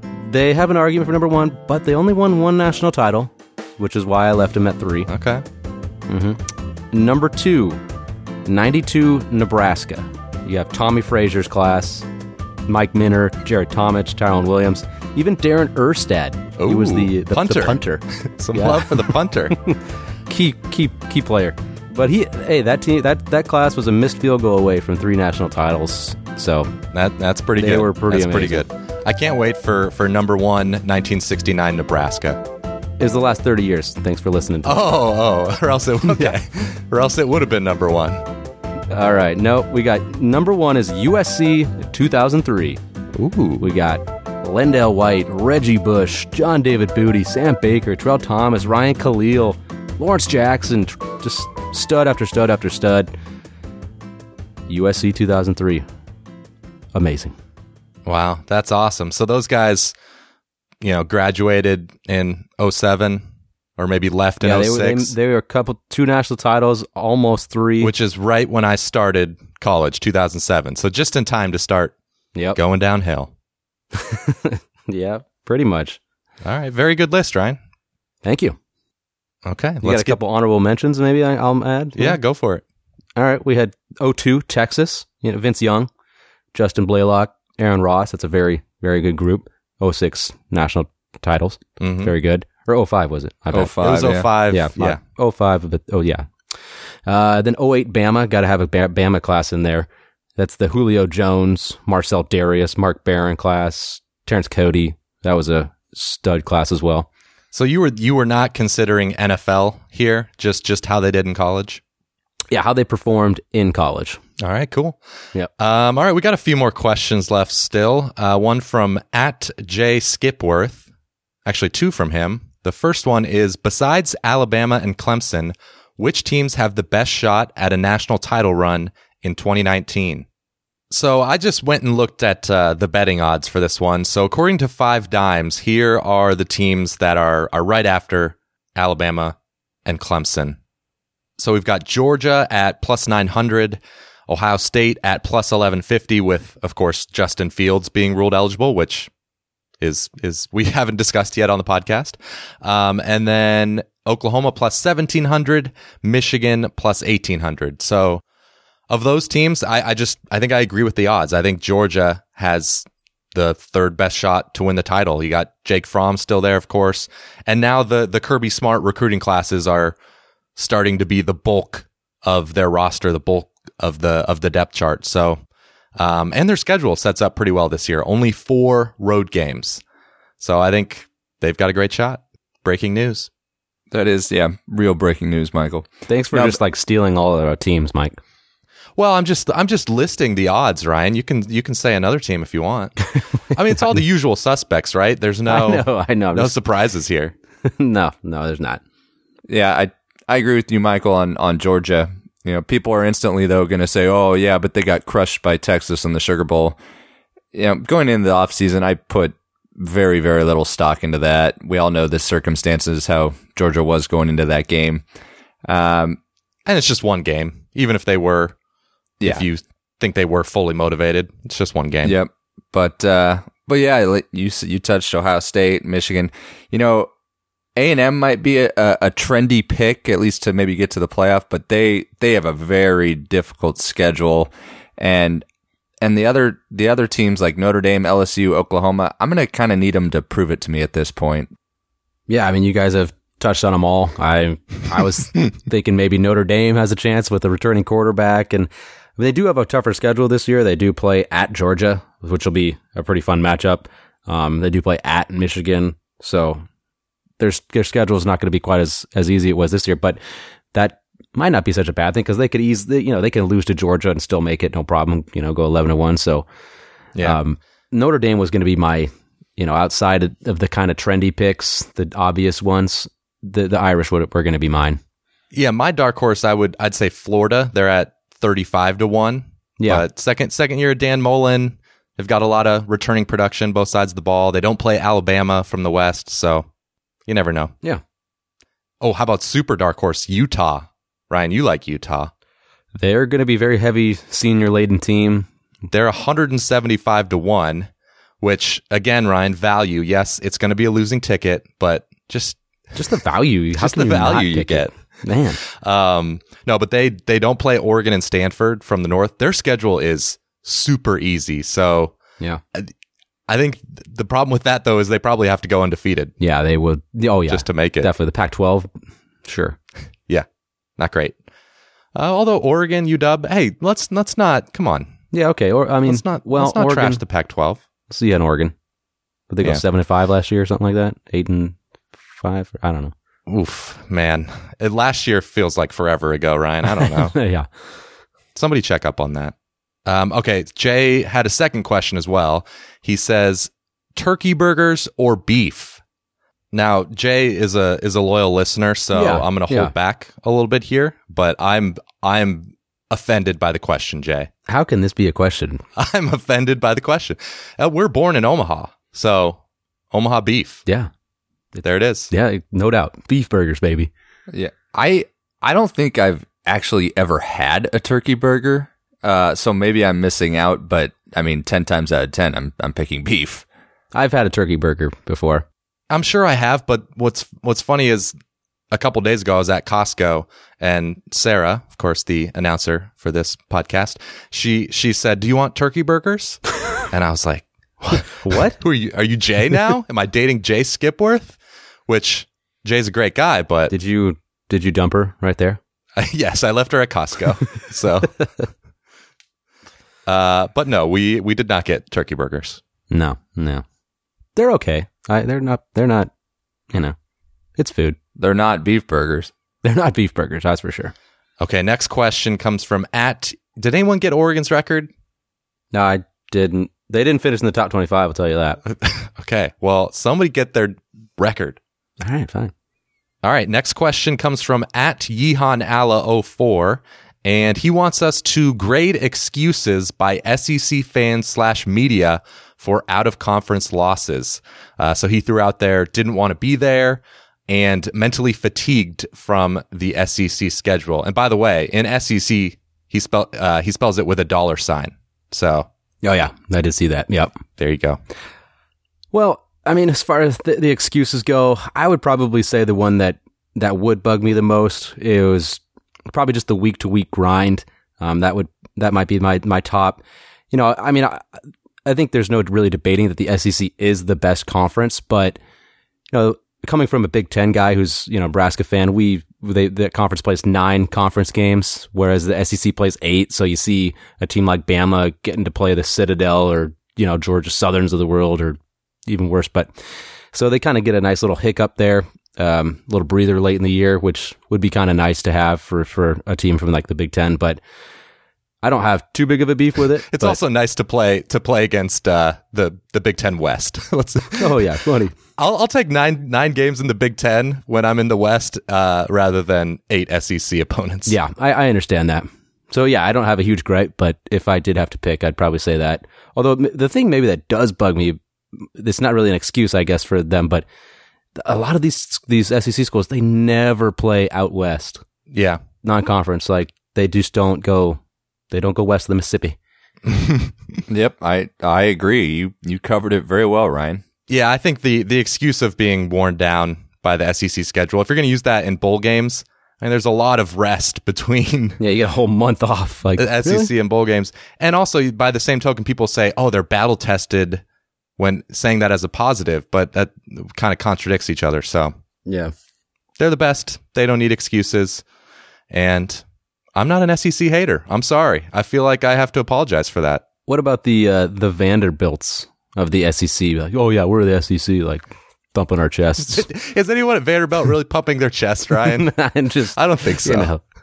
They have an argument for number one, but they only won one national title, which is why I left them at three. Okay. Number two, 92 Nebraska. You have Tommy Frazier's class, Mike Minner, Jared Tomich, Tyrone Williams, even Darren Erstad. he was Ooh, the, the punter. The punter. Some Yeah. love for the punter. key key key player. But he hey, that team that, that class was a missed field goal away from three national titles. So That that's pretty They good. were pretty that's pretty amazing. good. I can't wait for for number one, 1969 Nebraska. it was the last thirty years. Thanks for listening to Oh, oh, or else it okay, or else it would have been number one. All right, no, we got number one is USC 2003. Ooh, we got Lendell White, Reggie Bush, John David Booty, Sam Baker, Terrell Thomas, Ryan Khalil, Lawrence Jackson, tr- just stud after stud after stud. USC 2003, amazing. Wow, that's awesome. So those guys, you know, graduated in 07 or maybe left in yeah, they were, they, 06, they were a couple two national titles, almost three. which is right when I started college, 2007. So just in time to start yep, going downhill. yeah, pretty much. All right, very good list, Ryan. Thank you. Okay, You got a couple honorable mentions, maybe I, I'll add. Yeah, go for it. All right, we had 02 Texas, you know, Vince Young, Justin Blaylock, Aaron Ross. That's a very, very good group. 06 national titles. Mhm. Very good. Or 05 was it? I Oh bet. It was five. yeah. 05. Yeah, yeah. my- 05, but oh yeah. Uh, then 08 Bama, got to have a Ba- Bama class in there. That's the Julio Jones, Marcel Darius, Mark Barron class, Terrence Cody. That was a stud class as well. So you were you were not considering NFL here, just just how they did in college. Yeah, how they performed in college. All right, cool. Yep. Um, all right, we got a few more questions left still. Uh, one from at J Skipworth, actually two from him. The first one is besides Alabama and Clemson, which teams have the best shot at a national title run in 2019? So I just went and looked at uh, the betting odds for this one. So according to Five Dimes, here are the teams that are are right after Alabama and Clemson. So we've got Georgia at plus 900, Ohio State at plus 1150 with of course Justin Fields being ruled eligible, which is is we haven't discussed yet on the podcast. Um, and then Oklahoma plus 1700, Michigan plus 1800. So of those teams, I, I just I think I agree with the odds. I think Georgia has the third best shot to win the title. You got Jake Fromm still there, of course, and now the the Kirby Smart recruiting classes are starting to be the bulk of their roster, the bulk of the of the depth chart. So, um, and their schedule sets up pretty well this year. Only four road games, so I think they've got a great shot. Breaking news. That is, yeah, real breaking news, Michael. Thanks for Now- just like stealing all of our teams, Mike. Well, I'm just I'm just listing the odds, Ryan. You can you can say another team if you want. I mean, it's all the usual suspects, right? There's I Oh. no know, I know. I'm no just- surprises here. no, no, there's not. Yeah, I I agree with you, Michael, on on Georgia. You know, people are instantly though going to say, "Oh, yeah, but they got crushed by Texas in the Sugar Bowl." You know, going into the offseason, I put very very little stock into that. We all know the circumstances how Georgia was going into that game. Um, And it's just one game, even if they were, yeah, if you think they were fully motivated, it's just one game. Yep. But uh, but yeah, li- you s- you touched Ohio State, Michigan. You know, A and M might be a, a, a trendy pick at least to maybe get to the playoff, but they they have a very difficult schedule, and and the other the other teams like Notre Dame, LSU, Oklahoma. I'm gonna kind of need them to prove it to me at this point. Yeah, I mean, you guys have touched on them all. I I was thinking maybe Notre Dame has a chance with a returning quarterback, and they do have a tougher schedule this year. They do play at Georgia, which will be a pretty fun matchup. Um, they do play at Michigan, so their their schedule is not going to be quite as as easy it was this year. But that might not be such a bad thing because they could easily, you know, they can lose to Georgia and still make it, no problem. You know, go eleven to one. So Yeah. um, Notre Dame was going to be my, you know, outside of, of the kind of trendy picks, the obvious ones. The the Irish would, were going to be mine. Yeah, my dark horse, I would, I'd say Florida. They're at thirty-five to one. Yeah. but second second year of Dan Mullen, they've got a lot of returning production both sides of the ball. They don't play Alabama from the West, so you never know. Yeah. Oh, how about super dark horse Utah? Ryan, you like Utah? They're going to be very heavy senior laden team. They're 175 to 1, which again, Ryan, value. Yes, it's going to be a losing ticket, but just Just the value. How Just can the you not value you pick it? man. Um, no, but they they don't play Oregon and Stanford from the north. Their schedule is super easy. So Yeah, I think th- the problem with that though is they probably have to go undefeated yeah, they would. Oh yeah, just to make it. definitely the Pac-12. Sure. Not great. Uh, although Oregon, UW, hey, let's let's not come on. Yeah. Okay. Or I mean, Let's not well, let's not Oregon. trash the Pac-12. So yeah, in Oregon. But they go Yeah. seven and five last year or something like that. Eight and five. I don't know. Oof, man, It- last year feels like forever ago, Ryan. I don't know. yeah. Somebody check up on that. Um, okay, Jay had a second question as well. He says, "Turkey burgers or beef?" Now, Jay is a is a loyal listener, so Yeah, I'm going to yeah. hold back a little bit here. But I'm I'm offended by the question, Jay. How can this be a question? I'm offended by the question. Uh, we're born in Omaha, so Omaha beef. Yeah. There it is. Yeah. No doubt. Beef burgers, baby. Yeah, I I don't think I've actually ever had a turkey burger, uh, so maybe I'm missing out. But I mean, ten times out of ten, I'm I'm picking beef. I've had a turkey burger before. I'm sure I have, but what's what's funny is a couple days ago I was at Costco and Sarah, of course, the announcer for this podcast, she she said, "Do you want turkey burgers?" and I was like, "What? What? Who are you? Are you Jay now? Am I dating Jay Skipworth?" Which Jay's a great guy, but Did you did you dump her right there? yes, I left her at Costco. so, uh, but no, we we did not get turkey burgers. No. No. They're okay. I they're not they're not you know. It's food. They're not beef burgers. They're not beef burgers, that's for sure. Okay, next question comes from at. Did anyone get Oregon's record? No, I didn't they didn't finish in the top twenty five, I'll tell you that. All Okay, well, somebody get their record. right, fine. All right, next question comes from at Yehan Allah 04 and he wants us to grade excuses by SEC fans slash media for out of conference losses. Uh, so he threw out there, didn't want to be there, and mentally fatigued from the SEC schedule. And by the way, in SEC, he spell uh, he spells it with a dollar sign. So Oh yeah. I did see that. Yep. there you go. Well, I mean, as far as the, the excuses go, I would probably say the one that that would bug me the most is probably just the week to week grind. Um, that would that might be my my top. You know, I mean, I, I think there's no really debating that the SEC is the best conference, but you know, coming from a Big Ten guy who's you know Nebraska fan, we they the conference plays nine conference games, whereas the SEC plays eight. So you see a team like Bama getting to play the Citadel or you know Georgia Southerns of the world or even worse. But so they kind of get a nice little hiccup there, um, little breather late in the year, which would be kind of nice to have for for a team from like the Big Ten, but. I don't have too big of a beef with it. It's but- also nice to play to play against uh, the the Big Ten West. Let's oh yeah, funny. I'll, I'll take nine nine games in the Big Ten when I'm in the West, uh, rather than eight SEC opponents. Yeah, I, I understand that. So yeah, I don't have a huge gripe, but if I did have to pick, I'd probably say that. Although m- the thing maybe that does bug me, it's not really an excuse, I guess, for them, but a lot of these these SEC schools they never play out west, yeah, non conference. Like they just don't go, they don't go west of the Mississippi. Yep, I I agree. You you covered it very well, Ryan. yeah. I think the the excuse of being worn down by the SEC schedule, if you're going to use that in bowl games, I mean, there's a lot of rest between Yeah, you get a whole month off. Like the SEC really? and bowl games, and also by the same token, people say, oh, they're battle tested when saying that as a positive, but that kind of contradicts each other. So yeah. they're the best. They don't need excuses. And I'm not an SEC hater. I'm sorry. I feel like I have to apologize for that. What about the uh, the Vanderbilts of the SEC? Like, oh yeah, we're the SEC. Like thumping our chests Is anyone at Vanderbilt really pumping their chest, Ryan? and just I don't think so. you know.